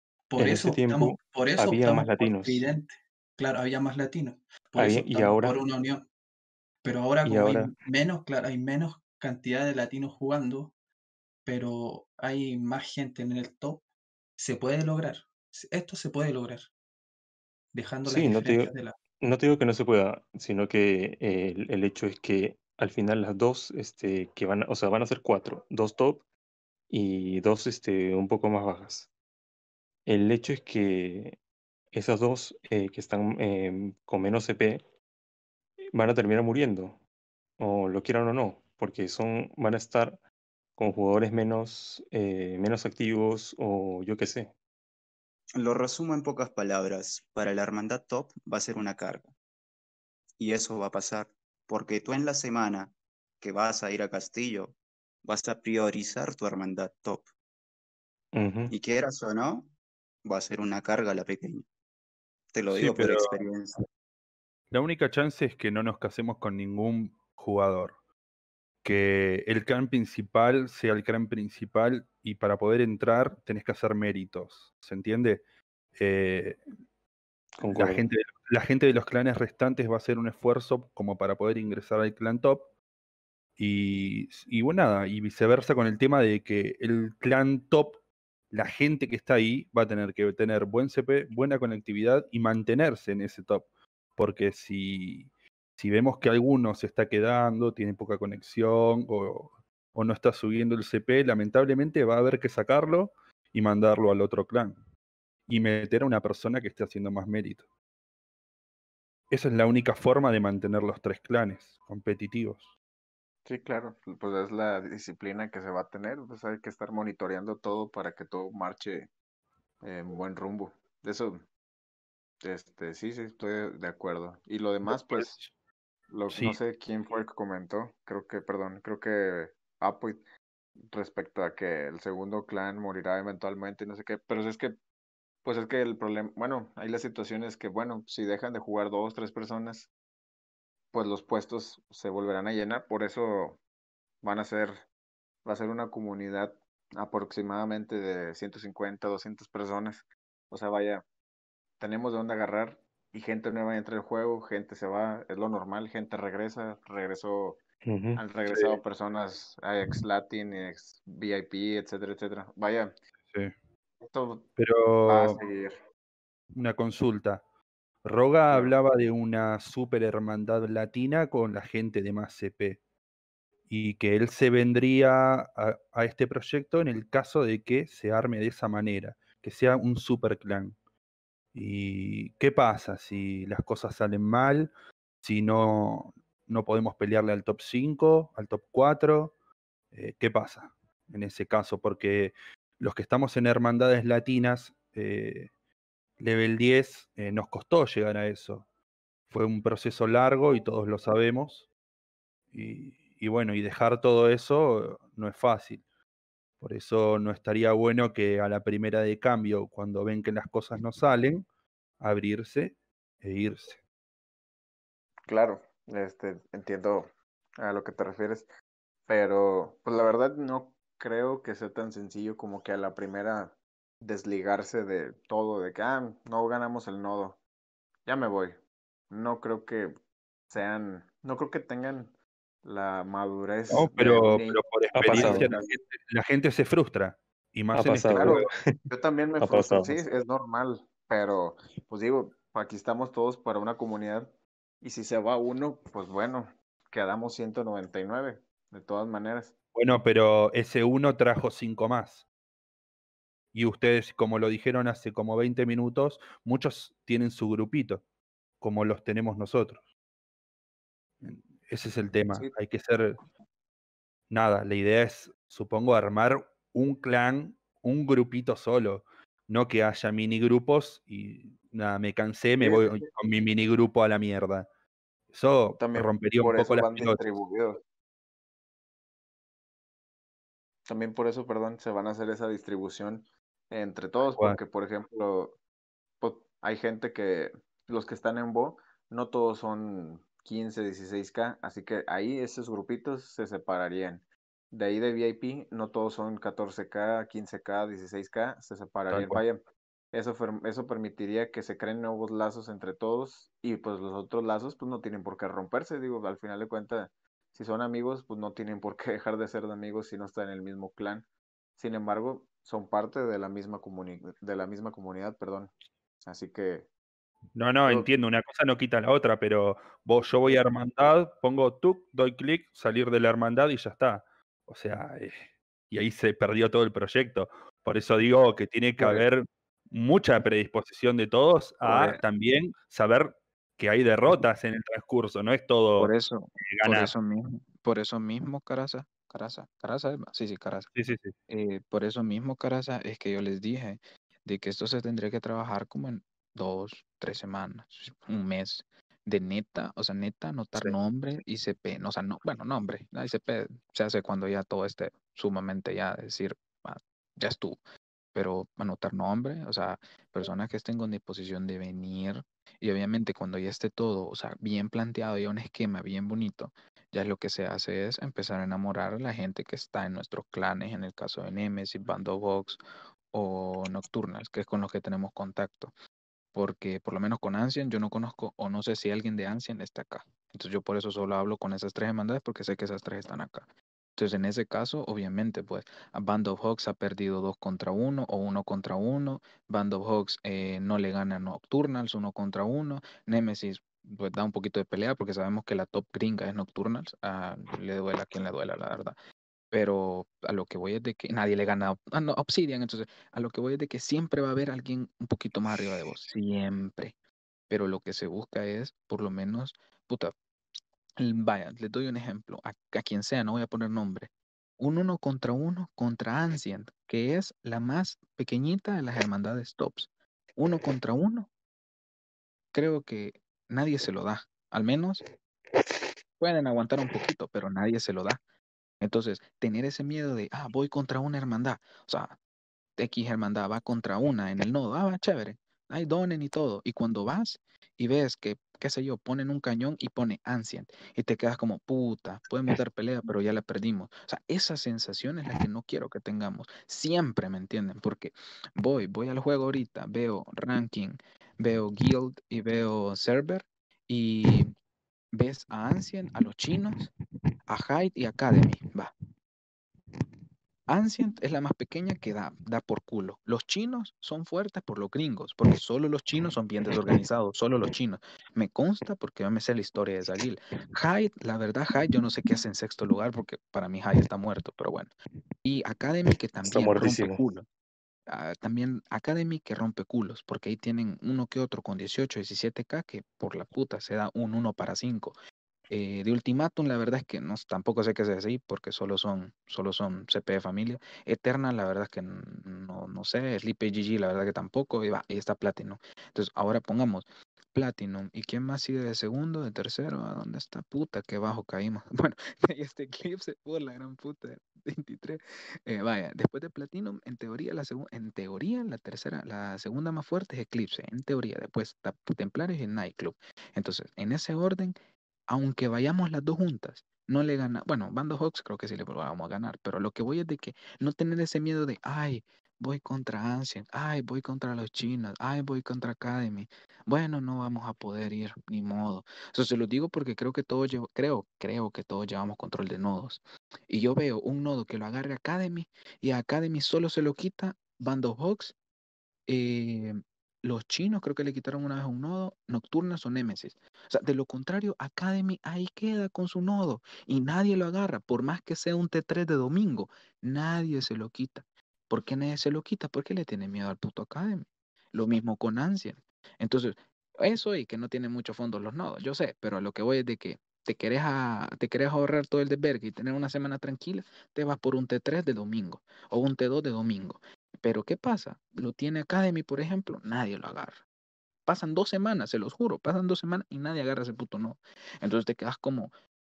Por en eso ese optamos, tiempo por eso había más latinos. Claro, había más latinos. Por eso Había, y optamos por ahora, una unión. Pero ahora y como hay menos, claro, hay menos cantidad de latinos jugando, pero hay más gente en el top, se puede lograr. Esto se puede lograr, dejando las sí, no te digo, de lado. no te digo que no se pueda, sino que eh, el, el hecho es que al final las dos, este, que van, a- o sea, van a ser cuatro, dos top y dos, este, un poco más bajas. El hecho es que esas dos eh, que están em, con menos CP van a terminar muriendo, o lo quieran o no, porque son, van a estar con jugadores menos, eh, menos activos o yo qué sé. Lo resumo en pocas palabras. Para la hermandad top va a ser una carga. Y eso va a pasar. Porque tú en la semana que vas a ir a Castillo, vas a priorizar tu hermandad top. Y quieras o no, va a ser una carga la pequeña. Te lo Sí, digo por experiencia. La única chance es que no nos casemos con ningún jugador. Que el clan principal sea el clan principal y para poder entrar tenés que hacer méritos. ¿Se entiende? Eh, la, gente de los clanes restantes va a hacer un esfuerzo como para poder ingresar al clan top. Y, y bueno, nada, y viceversa con el tema de que el clan top, la gente que está ahí, va a tener que tener buen CP, buena conectividad y mantenerse en ese top. Porque si, si vemos que alguno se está quedando, tiene poca conexión o, no está subiendo el CP, lamentablemente va a haber que sacarlo y mandarlo al otro clan. Y meter a una persona que esté haciendo más mérito. Esa es la única forma de mantener los tres clanes competitivos. Sí, claro, pues es la disciplina que se va a tener, pues hay que estar monitoreando todo para que todo marche en buen rumbo. Eso, este, sí, sí, estoy de acuerdo. Y lo demás, pues, lo, Sí. no sé quién fue el que comentó, creo que, perdón, creo que Apoy, respecto a que el segundo clan morirá eventualmente y no sé qué, pero es que, pues es que el problema, bueno, hay la situación es que, bueno, si dejan de jugar dos, tres personas, pues los puestos se volverán a llenar, por eso van a ser, va a ser una comunidad aproximadamente de 150, 200 personas. O sea, vaya, tenemos de dónde agarrar y gente nueva entra al juego, gente se va, es lo normal, gente regresa, regresó, han regresado personas ex Latin, ex VIP, etcétera, etcétera. Vaya, Sí. esto va a Pero seguir. una consulta. Roga hablaba de una super hermandad latina con la gente de más CP y que él se vendría a, a este proyecto en el caso de que se arme de esa manera, que sea un super clan. ¿Y qué pasa si las cosas salen mal? Si no, no podemos pelearle al top 5, al top 4. eh, ¿Qué pasa en ese caso? Porque los que estamos en hermandades latinas, eh, level 10, eh, nos costó llegar a eso. Fue un proceso largo y todos lo sabemos. Y, y bueno, y dejar todo eso no es fácil. Por eso no estaría bueno que a la primera de cambio, cuando ven que las cosas no salen, abrirse e irse. Claro, este, entiendo a lo que te refieres, pero pues la verdad no creo que sea tan sencillo como que a la primera desligarse de todo, de que ah, no ganamos el nodo, ya me voy. No creo que sean, no creo que tengan la madurez No, pero, por experiencia la gente, la gente se frustra. Y más Ha en este pasado. Claro, yo también me Ha frustro, pasado. sí, es normal, pero pues digo, aquí estamos todos para una comunidad y si se va uno, pues bueno, quedamos 199, de todas maneras. Bueno, pero ese uno trajo cinco más. Y ustedes, como lo dijeron hace como 20 minutos, muchos tienen su grupito, como los tenemos nosotros. Ese es el tema. Sí, Hay que ser. Nada, la idea es, supongo, armar un clan, un grupito solo. No que haya mini grupos y nada, me cansé, me sí, voy con mi mini grupo a la mierda. Eso también rompería un por poco eso las pelotas. También por eso, perdón, se van a hacer esa distribución entre todos, porque por ejemplo, pues, hay gente que los que están en Bo, no todos son 15, 16K, así que ahí esos grupitos se separarían. De ahí de VIP, no todos son 14K, 15K, 16K, se separarían. Vaya, eso, eso permitiría que se creen nuevos lazos entre todos y pues los otros lazos pues no tienen por qué romperse. Digo, al final de cuentas, si son amigos, pues no tienen por qué dejar de ser de amigos si no están en el mismo clan. Sin embargo, son parte de la misma comuni- de la misma comunidad, perdón. Así que No, no, entiendo, una cosa no quita la otra, pero vos, yo voy a hermandad, pongo tuk, doy clic, salir de la hermandad y ya está. O sea, eh, y ahí se perdió todo el proyecto. Por eso digo que tiene que Por, haber mucha predisposición de todos por a e- también saber que hay derrotas en el transcurso, no es por todo eso, eh, por ganar. eso mismo, por eso mismo, Caraza, Caraza, Caraza, sí, sí, Caraza. Sí, sí, sí. Eh, por eso mismo, Caraza, es que yo les dije de que esto se tendría que trabajar como en dos, tres semanas, un mes de neta, o sea, neta, anotar Sí. nombre y CP, no, o sea, no, bueno, nombre, la ICP se hace cuando ya todo esté sumamente ya, decir, "Ah, ya estuvo, pero anotar nombre, o sea, personas que estén con disposición de venir y obviamente cuando ya esté todo, o sea, bien planteado, ya un esquema bien bonito, ya lo que se hace es empezar a enamorar a la gente que está en nuestros clanes, en el caso de Nemesis, Bando Box o Nocturnals, que es con los que tenemos contacto. Porque por lo menos con Ancien yo no conozco o no sé si alguien de Ancien está acá. Entonces yo por eso solo hablo con esas tres hermandades porque sé que esas tres están acá. Entonces en ese caso, obviamente, pues Band of Hawks ha perdido dos contra uno o uno contra uno. Band of Hawks eh, no le gana a Nocturnals uno contra uno. Nemesis pues da un poquito de pelea porque sabemos que la top gringa es Nocturnals. Ah, le duela a quien le duela, la verdad. Pero a lo que voy es de que nadie le gana a no, Obsidian. Entonces, a lo que voy es de que siempre va a haber alguien un poquito más arriba de vos. Siempre. Pero lo que se busca es, por lo menos, puta, vaya, les doy un ejemplo. A, a quien sea, no voy a poner nombre. Un uno contra uno contra Ancient, que es la más pequeñita de las hermandades tops. Uno contra uno, creo que nadie se lo da. Al menos pueden aguantar un poquito, pero nadie se lo da. Entonces, tener ese miedo de, ah, voy contra una hermandad. O sea, X hermandad va contra una en el nodo. Ah, va, chévere. Hay donen y todo. Y cuando vas y ves que, qué sé yo, ponen un cañón y pone Ancient. Y te quedas como, puta, podemos dar pelea, pero ya la perdimos. O sea, esa sensación es la que no quiero que tengamos. Siempre, ¿me entienden? Porque voy, voy al juego ahorita, veo ranking, veo guild y veo server. Y ves a Ancient, a los chinos, a Hyde y Academy. Va. Ancient es la más pequeña que da, da por culo. Los chinos son fuertes por los gringos, porque solo los chinos son bien desorganizados, solo los chinos. Me consta porque yo me sé la historia de Zagil. Hyde, la verdad, Hyde, yo no sé qué hace en sexto lugar, porque para mí Hyde está muerto, pero bueno. Y Academy que también rompe culo. Ah, también Academy que rompe culos, porque ahí tienen uno que otro con 18, 17k que por la puta se da un 1 para 5. Eh, de Ultimatum, la verdad es que no, tampoco sé qué es así, porque solo son, solo son CP de familia. Eternal, la verdad es que no, no sé. Sleepy GG, la verdad que tampoco. Y va, y está Platinum. Entonces, ahora pongamos Platinum. ¿Y quién más sigue de segundo, de tercero? ¿A dónde está puta? Qué bajo caímos. Bueno, este Eclipse, por la gran puta, 23. Eh, vaya, después de Platinum, en teoría, la en teoría, la tercera, la segunda más fuerte es Eclipse. En teoría, después Templarios y Nightclub. Entonces, en ese orden, aunque vayamos las dos juntas, no le gana. Bueno, Bando Hawks creo que sí le vamos a ganar, pero lo que voy es de que no tener ese miedo de, ay, voy contra Ancient, ay, voy contra los chinos, ay, voy contra Academy. Bueno, no vamos a poder ir, ni modo. Eso se lo digo porque creo que todos llevo- creo, creo que todos llevamos control de nodos. Y yo veo un nodo que lo agarre Academy y a Academy solo se lo quita Bando Hawks eh, los chinos creo que le quitaron una vez un nodo, Nocturnas o Nemesis. O sea, de lo contrario, Academy ahí queda con su nodo y nadie lo agarra, por más que sea un T3 de domingo, nadie se lo quita. ¿Por qué nadie se lo quita? Porque le tiene miedo al puto Academy. Lo mismo con Ancient. Entonces, eso y que no tiene mucho fondo los nodos, yo sé, pero a lo que voy es de que te querés, a- te querés ahorrar todo el desvergue y tener una semana tranquila, te vas por un T3 de domingo o un T2 de domingo. Pero ¿qué pasa? Lo tiene Academy, por ejemplo, nadie lo agarra. Pasan dos semanas, se los juro, pasan dos semanas y nadie agarra ese puto nodo. Entonces te quedas como,